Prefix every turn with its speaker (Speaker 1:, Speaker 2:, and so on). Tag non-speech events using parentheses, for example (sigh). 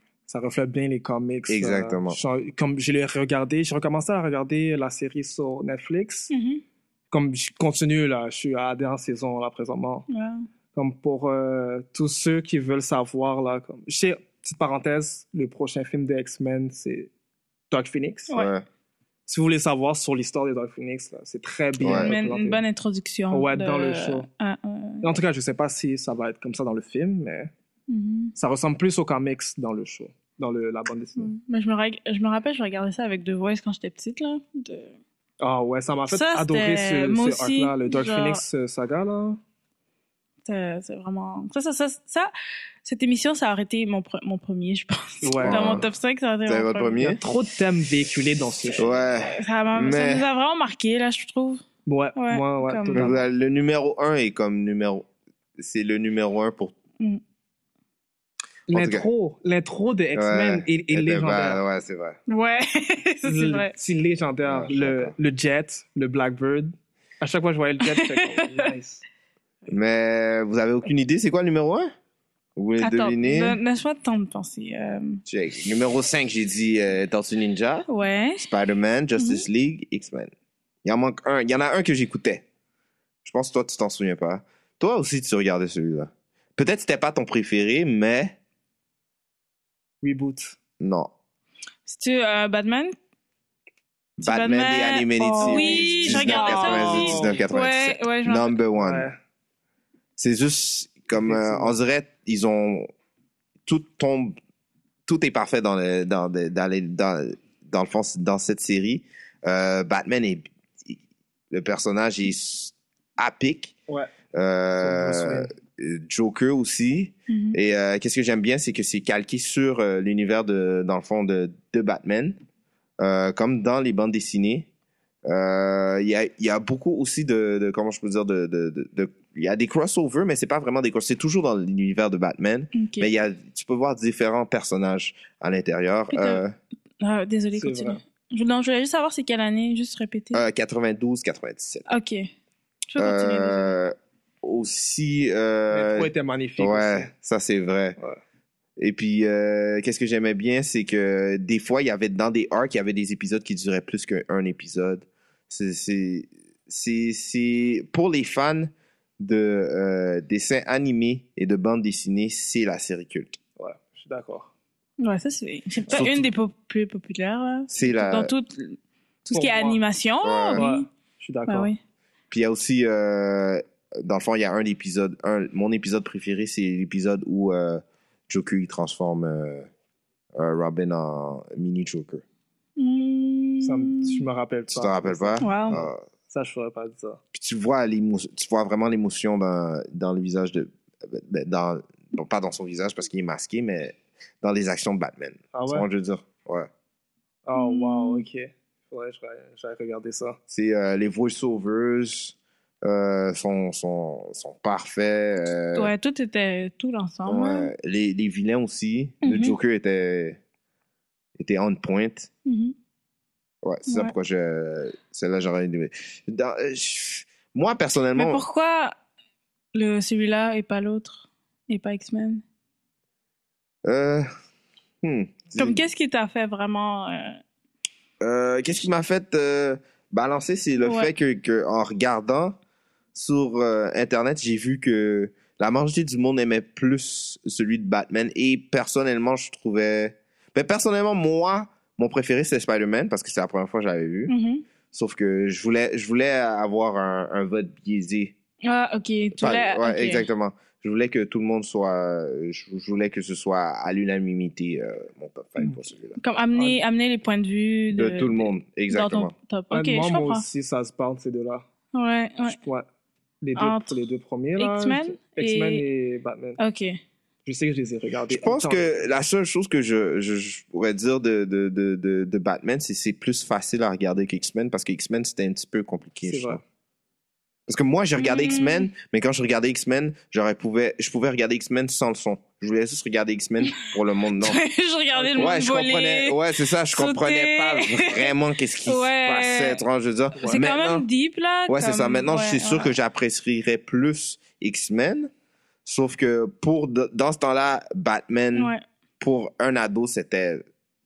Speaker 1: Ça reflète bien les comics. euh,
Speaker 2: Exactement.
Speaker 1: genre, comme je l'ai regardé, j'ai recommencé à regarder la série sur Netflix.
Speaker 3: Mhm.
Speaker 1: Comme je continue, là, je suis à la dernière saison, là, présentement.
Speaker 3: Ouais.
Speaker 1: Comme pour euh, tous ceux qui veulent savoir, là, comme... Je sais, petite parenthèse, le prochain film des X-Men, c'est Dark Phoenix.
Speaker 3: Ouais.
Speaker 1: Si vous voulez savoir sur l'histoire des Dark Phoenix, là, c'est très bien
Speaker 2: Ouais.
Speaker 3: Une,
Speaker 1: représenté.
Speaker 3: une bonne introduction.
Speaker 1: Ouais,
Speaker 3: de-
Speaker 1: dans le show.
Speaker 3: Ah, ouais.
Speaker 1: En tout cas, je sais pas si ça va être comme ça dans le film, mais
Speaker 3: Mhm.
Speaker 1: ça ressemble plus aux comics dans le show, dans le, la bande dessinée.
Speaker 3: Mm. Mais je me, reg- je me rappelle, je regardais ça avec The Voice quand j'étais petite, là. De-
Speaker 1: Ah ouais, ça m'a fait
Speaker 3: Ça,
Speaker 1: adorer
Speaker 3: c'était-
Speaker 1: ce,
Speaker 3: moi
Speaker 1: ce
Speaker 3: aussi,
Speaker 1: arc-là, le Dark
Speaker 3: genre-
Speaker 1: Phoenix euh, saga, là.
Speaker 3: C'est c'est vraiment... Ça, ça, ça, ça- cette émission, ça aurait été mon, pre- mon premier, je pense.
Speaker 1: Ouais.
Speaker 3: Dans mon
Speaker 2: Ouais.
Speaker 3: top 5, ça aurait été
Speaker 2: C'était
Speaker 3: mon
Speaker 2: Ah, votre
Speaker 1: Il y a
Speaker 2: premier?
Speaker 1: trop de thèmes véhiculés dans ce show.
Speaker 2: Ouais.
Speaker 3: Ça, m'a- ça
Speaker 2: Mais-
Speaker 3: nous a vraiment marqué, là, je trouve.
Speaker 1: Ouais,
Speaker 3: Ouais,
Speaker 1: ouais, ouais.
Speaker 3: comme-
Speaker 1: totalement.
Speaker 2: Le le numéro 1 est comme numéro... C'est le numéro 1 pour... En tout cas.
Speaker 1: L'intro, l'intro de X-Men
Speaker 2: Ouais,
Speaker 1: est, est
Speaker 2: Eh ben,
Speaker 1: légendaire.
Speaker 2: ouais, c'est vrai.
Speaker 3: Ouais, (laughs) ça, c'est
Speaker 1: Le-
Speaker 3: vrai.
Speaker 1: C'est légendaire.
Speaker 2: Ouais, je suis
Speaker 1: le,
Speaker 2: d'accord.
Speaker 1: le Jet, le Blackbird. À chaque fois que je voyais le Jet, j'étais
Speaker 2: (laughs)
Speaker 1: comme, nice.
Speaker 2: Mais vous avez aucune idée, c'est quoi le numéro 1? Vous voulez
Speaker 3: Attends,
Speaker 2: deviner?
Speaker 3: donne- laisse-moi le temps de penser. euh,
Speaker 2: Check. Numéro 5, j'ai dit euh, Tortue Ninja,
Speaker 3: Ouais.
Speaker 2: Spider-Man, Justice
Speaker 3: Mhm.
Speaker 2: League, X-Men. Il en manque un. Il y en a un que j'écoutais. Je pense que toi, tu t'en souviens pas. Toi aussi, tu regardais celui-là. Peut-être que c'était pas ton préféré, mais
Speaker 1: Reboot.
Speaker 2: Non.
Speaker 3: C'est-tu euh, Batman? C'est
Speaker 2: Batman, The Animated
Speaker 1: Oh,
Speaker 2: Series.
Speaker 3: oui,
Speaker 2: 1990,
Speaker 3: je regarde ça aussi.
Speaker 2: 1997.
Speaker 3: Ouais, ouais, je m'en rappelle.
Speaker 2: Number one.
Speaker 1: Ouais.
Speaker 2: C'est juste comme euh, on dirait ils ont tout tombe tout est parfait dans le dans dans dans, les- dans, dans le fond dans cette série. Euh, Batman est il- le personnage est s- à pic.
Speaker 1: Ouais.
Speaker 2: Euh,
Speaker 1: C'est Bruce
Speaker 2: Joker aussi.
Speaker 3: Mhm.
Speaker 2: Et euh, qu'est-ce que j'aime bien, c'est que c'est calqué sur euh, l'univers de dans le fond de, de Batman, Euh, comme dans les bandes dessinées. Euh, Il y, a, il y a beaucoup aussi de, de- comment je peux dire de de- de- de- il y a des crossovers, mais c'est pas vraiment des crossovers. C'est toujours dans l'univers de Batman,
Speaker 3: Ok.
Speaker 2: mais il y a, tu peux voir différents personnages à l'intérieur.
Speaker 3: Puis
Speaker 2: Euh,
Speaker 3: Ah, désolé,
Speaker 1: C'est
Speaker 3: continue.
Speaker 1: vrai.
Speaker 3: Je- Non, je voulais juste savoir c'est quelle année, juste répéter.
Speaker 2: euh, 92, 97.
Speaker 3: Ok. Je peux continuer. désolé.
Speaker 2: Euh, aussi. Euh,
Speaker 1: L'intro était magnifique.
Speaker 2: Ouais, ça c'est vrai.
Speaker 1: Ouais.
Speaker 2: Et puis, euh, qu'est-ce que j'aimais bien, c'est que des fois, il y avait dans des arcs, il y avait des épisodes qui duraient plus qu'un épisode. C'est- C'est c'est- c'est- pour les fans de euh, dessins animés et de bandes dessinées, c'est la série culte.
Speaker 1: aussi. Ouais, je suis d'accord.
Speaker 3: Ouais, ça c'est c'est pas
Speaker 2: Surtout-
Speaker 3: une des pop- plus populaires là.
Speaker 2: C'est
Speaker 3: Dans
Speaker 2: la.
Speaker 3: tout, tout ce
Speaker 1: Pour
Speaker 3: qui est
Speaker 1: moi.
Speaker 3: animation,
Speaker 2: Ouais.
Speaker 1: Ouais,
Speaker 3: Ah oui.
Speaker 1: je suis
Speaker 3: Ouais,
Speaker 1: d'accord.
Speaker 3: oui.
Speaker 2: Puis il y a aussi, euh, dans le fond, il y a un épisode, un, mon épisode préféré, c'est l'épisode où euh, Joker il transforme euh, euh, Robin en mini Joker.
Speaker 1: Ça me- je me rappelle pas.
Speaker 2: Tu te rappelles pas?
Speaker 3: Mm. Wow.
Speaker 2: Ah,
Speaker 1: Ça, je saurais pas dire ça.
Speaker 2: puis tu vois l'émo- tu vois vraiment l'émotion dans, dans le visage de ben, dans bon, pas dans son visage parce qu'il est masqué mais dans les actions de Batman
Speaker 1: Ah
Speaker 2: Tu vois ce
Speaker 1: ouais?
Speaker 2: que je veux dire ouais
Speaker 1: Oh, wow,
Speaker 3: Mm.
Speaker 1: ok. Faudrait que je re- j'aille regarder ça.
Speaker 2: c'est euh, les voiceovers euh, sont, sont, sont parfaits euh,
Speaker 3: Ouais, tout était tout l'ensemble. hein. là.
Speaker 2: ouais, les, les vilains aussi le
Speaker 3: Mhm.
Speaker 2: Joker était était on point
Speaker 3: Mhm.
Speaker 2: ouais c'est ça
Speaker 3: Ouais.
Speaker 2: pourquoi je celle-là j'aurais aimé Dans- euh, je- moi
Speaker 3: Mais
Speaker 2: personnellement
Speaker 3: pourquoi le celui-là et pas l'autre et pas X-Men
Speaker 2: euh, hmm,
Speaker 3: Comme qu'est-ce qui t'a fait vraiment euh,
Speaker 2: Euh, qu'est-ce qui m'a fait euh, balancer, c'est le
Speaker 3: Ouais.
Speaker 2: fait que, que en regardant sur euh, internet, j'ai vu que la majorité du monde aimait plus celui de Batman et personnellement, je trouvais mais personnellement moi, mon préféré c'est Spider-Man parce que c'est la première fois que j'avais vu.
Speaker 3: mhm.
Speaker 2: Sauf que je voulais je voulais avoir un, un vote biaisé.
Speaker 3: Ah, ok. Tu
Speaker 2: Enfin,
Speaker 3: l'as-
Speaker 2: ouais,
Speaker 3: ok.
Speaker 2: exactement. Je voulais que tout le monde soit je, je voulais que ce soit à l'unanimité euh, mon top 5 pour celui-là.
Speaker 3: Comme amener, amener les points de vue Mm. de,
Speaker 2: De tout le monde, exactement.
Speaker 3: Dans ton top. Ok,
Speaker 1: Honnêtement,
Speaker 3: je
Speaker 1: moi
Speaker 3: comprends.
Speaker 1: aussi, ça se parle, ces deux-là.
Speaker 3: Ouais, ouais.
Speaker 1: Je pourrais- Les deux,
Speaker 3: Entre
Speaker 1: les deux premiers, là.
Speaker 3: X-Men
Speaker 1: je- X-Men
Speaker 3: et-
Speaker 1: et... Batman.
Speaker 3: Ok. (laughs)
Speaker 1: Je sais que je les ai regardés.
Speaker 2: Je pense
Speaker 1: autant.
Speaker 2: que la seule chose que je, je, je pourrais dire de, de, de, de, de Batman, c'est que c'est plus facile à regarder qu'X-Men parce que X-Men, c'était un petit peu compliqué.
Speaker 1: C'est
Speaker 2: je
Speaker 1: vrai.
Speaker 2: trouve. Parce que moi, j'ai regardé
Speaker 3: Mm.
Speaker 2: X-Men, mais quand je regardais X-Men, j'aurais pouvais, je pouvais regarder X-Men sans le son. Je voulais juste regarder X-Men pour le
Speaker 3: (laughs)
Speaker 2: monde. Non.
Speaker 3: je regardais le
Speaker 2: ouais,
Speaker 3: monde
Speaker 2: je comprenais.
Speaker 3: voler.
Speaker 2: Ouais, c'est ça. Je
Speaker 3: sauter.
Speaker 2: comprenais pas vraiment qu'est-ce qui
Speaker 3: Ouais.
Speaker 2: se passait. tu vois, Je veux dire,
Speaker 3: C'est quand
Speaker 2: maintenant-
Speaker 3: même deep, là.
Speaker 2: Ouais, c'est
Speaker 3: comme-
Speaker 2: ça. Maintenant, je suis
Speaker 3: ouais,
Speaker 2: sûr
Speaker 3: ouais.
Speaker 2: que j'apprécierais plus X-Men. Sauf que pour, dans ce temps-là, Batman,
Speaker 3: Ouais,
Speaker 2: pour un ado, c'était